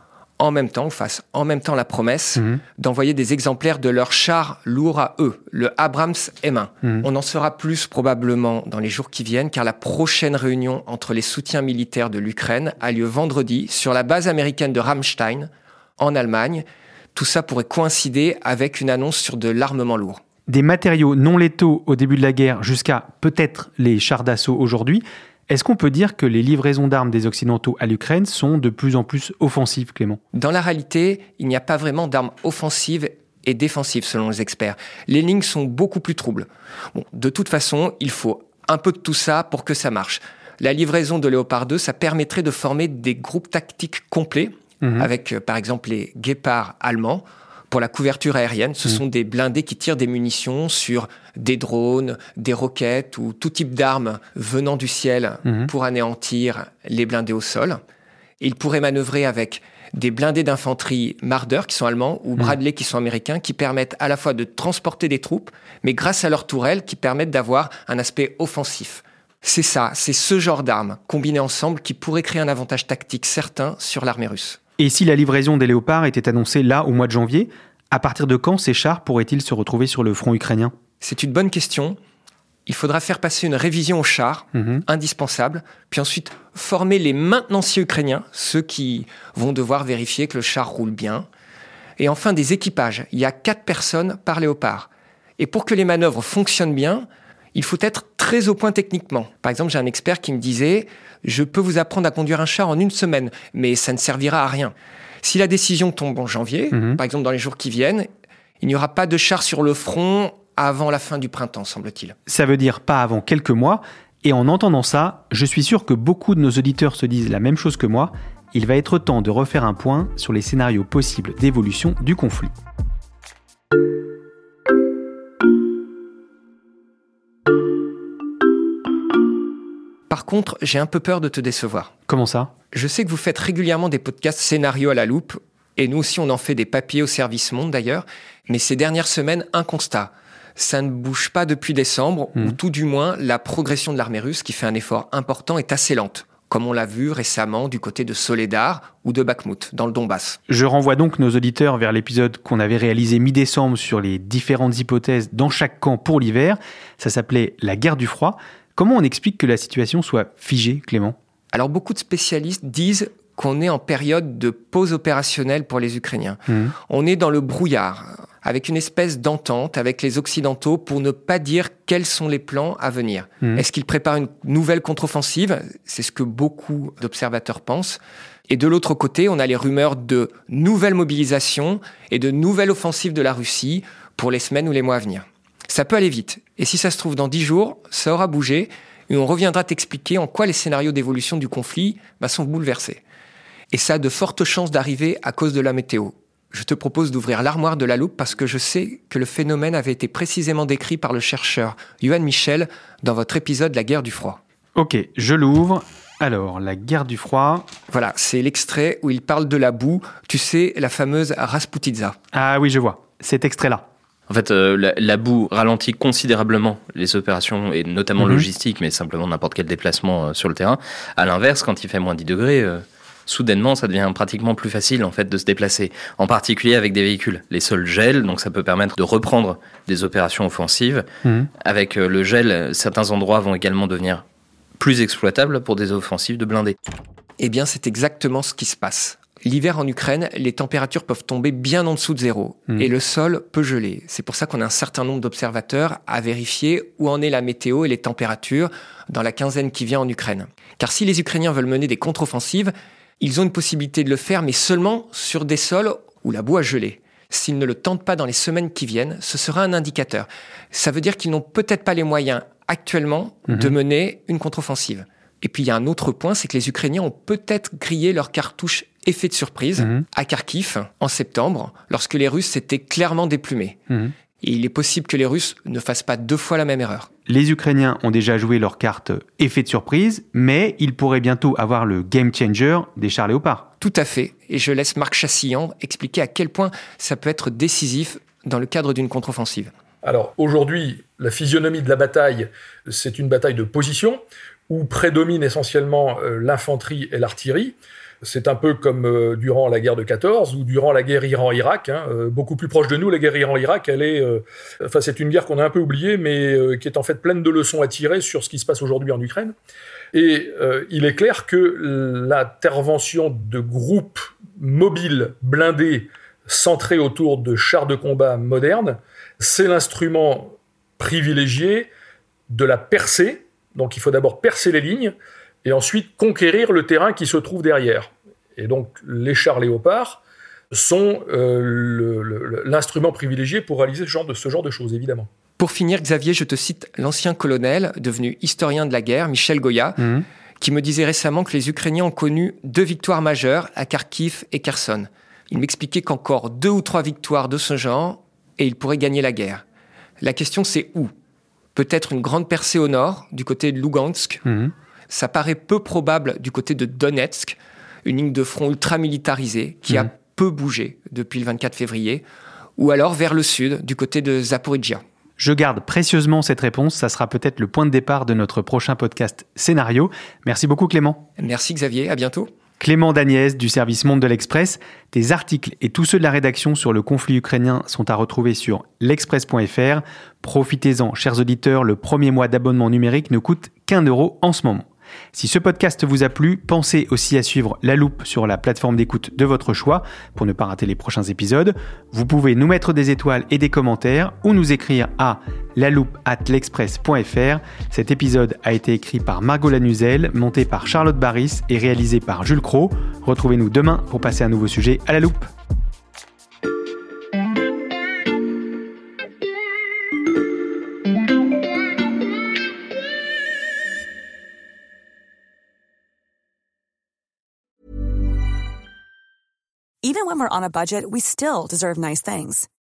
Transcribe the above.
en même temps, fassent en même temps la promesse Mhm. d'envoyer des exemplaires de leurs chars lourds à eux, le Abrams M1. Mhm. On en saura plus probablement dans les jours qui viennent, car la prochaine réunion entre les soutiens militaires de l'Ukraine a lieu vendredi sur la base américaine de Ramstein, en Allemagne. Tout ça pourrait coïncider avec une annonce sur de l'armement lourd. Des matériaux non létaux au début de la guerre jusqu'à peut-être les chars d'assaut aujourd'hui. Est-ce qu'on peut dire que les livraisons d'armes des Occidentaux à l'Ukraine sont de plus en plus offensives, Clément? Dans la réalité, il n'y a pas vraiment d'armes offensives et défensives selon les experts. Les lignes sont beaucoup plus troubles. Bon, de toute façon, il faut un peu de tout ça pour que ça marche. La livraison de Léopard 2, ça permettrait de former des groupes tactiques complets Mhm. avec euh, par exemple les guépards allemands pour la couverture aérienne. Ce sont des blindés qui tirent des munitions sur des drones, des roquettes ou tout type d'armes venant du ciel Mhm. pour anéantir les blindés au sol. Ils pourraient manœuvrer avec des blindés d'infanterie Marder qui sont allemands ou Bradley qui sont américains qui permettent à la fois de transporter des troupes, mais grâce à leurs tourelles qui permettent d'avoir un aspect offensif. C'est ça, c'est ce genre d'armes combinées ensemble qui pourrait créer un avantage tactique certain sur l'armée russe. Et si la livraison des léopards était annoncée là au mois de janvier, à partir de quand ces chars pourraient-ils se retrouver sur le front ukrainien? C'est une bonne question. Il faudra faire passer une révision au char, Mhm. indispensable, puis ensuite former les maintenanciers ukrainiens, ceux qui vont devoir vérifier que le char roule bien, et enfin des équipages. Il y a quatre personnes par léopard. Et pour que les manœuvres fonctionnent bien, il faut être très au point techniquement. Par exemple, j'ai un expert qui me disait Je peux vous apprendre à conduire un char en une semaine, mais ça ne servira à rien. Si la décision tombe en janvier, Mhm. par exemple dans les jours qui viennent, il n'y aura pas de char sur le front avant la fin du printemps, semble-t-il. Ça veut dire pas avant quelques mois. Et en entendant ça, je suis sûr que beaucoup de nos auditeurs se disent la même chose que moi. Il va être temps de refaire un point sur les scénarios possibles d'évolution du conflit. Par contre, j'ai un peu peur de te décevoir. Comment ça? Je sais que vous faites régulièrement des podcasts scénarios à la loupe, et nous aussi on en fait des papiers au service monde d'ailleurs, mais ces dernières semaines, un constat. Ça ne bouge pas depuis décembre, ou Mhm. tout du moins la progression de l'armée russe, qui fait un effort important, est assez lente, comme on l'a vu récemment du côté de Soledar ou de Bakhmut, dans le Donbass. Je renvoie donc nos auditeurs vers l'épisode qu'on avait réalisé mi-décembre sur les différentes hypothèses dans chaque camp pour l'hiver. Ça s'appelait la guerre du froid. Comment on explique que la situation soit figée, Clément? Alors beaucoup de spécialistes disent qu'on est en période de pause opérationnelle pour les Ukrainiens. Mhm. On est dans le brouillard, avec une espèce d'entente avec les Occidentaux pour ne pas dire quels sont les plans à venir. Mhm. Est-ce qu'ils préparent une nouvelle contre-offensive? C'est ce que beaucoup d'observateurs pensent. Et de l'autre côté, on a les rumeurs de nouvelles mobilisations et de nouvelles offensives de la Russie pour les semaines ou les mois à venir. Ça peut aller vite. Et si ça se trouve, dans dix jours, ça aura bougé et on reviendra t'expliquer en quoi les scénarios d'évolution du conflit bah, sont bouleversés. Et ça a de fortes chances d'arriver à cause de la météo. Je te propose d'ouvrir l'armoire de la loupe parce que je sais que le phénomène avait été précisément décrit par le chercheur Johan Michel dans votre épisode La guerre du froid. Ok, je l'ouvre. Alors, la guerre du froid. Voilà, c'est l'extrait où il parle de la boue, tu sais, la fameuse Rasputitsa. Ah oui, je vois. Cet extrait-là. En fait, euh, la, la boue ralentit considérablement les opérations, et notamment Mhm. logistiques, mais simplement n'importe quel déplacement euh, sur le terrain. À l'inverse, quand il fait moins 10 degrés, euh, soudainement, ça devient pratiquement plus facile en fait de se déplacer. En particulier avec des véhicules. Les sols gèlent, donc ça peut permettre de reprendre des opérations offensives. Mhm. Avec euh, le gel, certains endroits vont également devenir plus exploitables pour des offensives de blindés. Eh bien, c'est exactement ce qui se passe. L'hiver en Ukraine, les températures peuvent tomber bien en dessous de zéro Mhm. et le sol peut geler. C'est pour ça qu'on a un certain nombre d'observateurs à vérifier où en est la météo et les températures dans la quinzaine qui vient en Ukraine. Car si les Ukrainiens veulent mener des contre-offensives, ils ont une possibilité de le faire, mais seulement sur des sols où la boue a gelé. S'ils ne le tentent pas dans les semaines qui viennent, ce sera un indicateur. Ça veut dire qu'ils n'ont peut-être pas les moyens actuellement de mener une contre-offensive. Et puis il y a un autre point, c'est que les Ukrainiens ont peut-être grillé leur cartouche effet de surprise Mhm. à Kharkiv en septembre, lorsque les Russes s'étaient clairement déplumés. Mhm. Et il est possible que les Russes ne fassent pas deux fois la même erreur. Les Ukrainiens ont déjà joué leur carte effet de surprise, mais ils pourraient bientôt avoir le game changer des chars léopards. Tout à fait. Et je laisse Marc Chassillan expliquer à quel point ça peut être décisif dans le cadre d'une contre-offensive. Alors aujourd'hui, la physionomie de la bataille, c'est une bataille de position où prédomine essentiellement euh, l'infanterie et l'artillerie. C'est un peu comme euh, durant la guerre de 14 ou durant la guerre Iran-Irak. hein. Euh, beaucoup plus proche de nous, la guerre Iran-Irak, elle est, c'est une guerre qu'on a un peu oubliée, mais qui est en fait pleine de leçons à tirer sur ce qui se passe aujourd'hui en Ukraine. Et il est clair que l'intervention de groupes mobiles blindés centrés autour de chars de combat modernes, c'est l'instrument privilégié de la percée. Donc il faut d'abord percer les lignes et ensuite conquérir le terrain qui se trouve derrière. Et donc les chars léopards sont euh, le- le- l'instrument privilégié pour réaliser ce genre de, ce genre de choses, évidemment. Pour finir, Xavier, je te cite l'ancien colonel, devenu historien de la guerre, Michel Goya, Mhm. qui me disait récemment que les Ukrainiens ont connu deux victoires majeures à Kharkiv et Kherson. Il m'expliquait qu'encore deux ou trois victoires de ce genre et ils pourraient gagner la guerre. La question c'est où? Peut-être une grande percée au nord, du côté de Lugansk. Mhm. Ça paraît peu probable du côté de Donetsk, une ligne de front ultra militarisée qui a Mhm. peu bougé depuis le 24 février. Ou alors vers le sud, du côté de Zaporizhia. Je garde précieusement cette réponse, ça sera peut-être le point de départ de notre prochain podcast Scénario. Merci beaucoup Clément. Merci Xavier, à bientôt. Clément Dagnès du service Monde de l'Express. Tes articles et tous ceux de la rédaction sur le conflit ukrainien sont à retrouver sur l'express.fr. Profitez-en, chers auditeurs, le premier mois d'abonnement numérique ne coûte qu'un euro en ce moment. Si ce podcast vous a plu, pensez aussi à suivre La Loupe sur la plateforme d'écoute de votre choix pour ne pas rater les prochains épisodes. Vous pouvez nous mettre des étoiles et des commentaires ou nous écrire à laloupe@l'express.fr. Cet épisode a été écrit par Margot Lanuzel, monté par Charlotte Barris et réalisé par Jules Cro. Retrouvez-nous demain pour passer un nouveau sujet à la loupe. Even when we're on a budget, we still deserve nice things.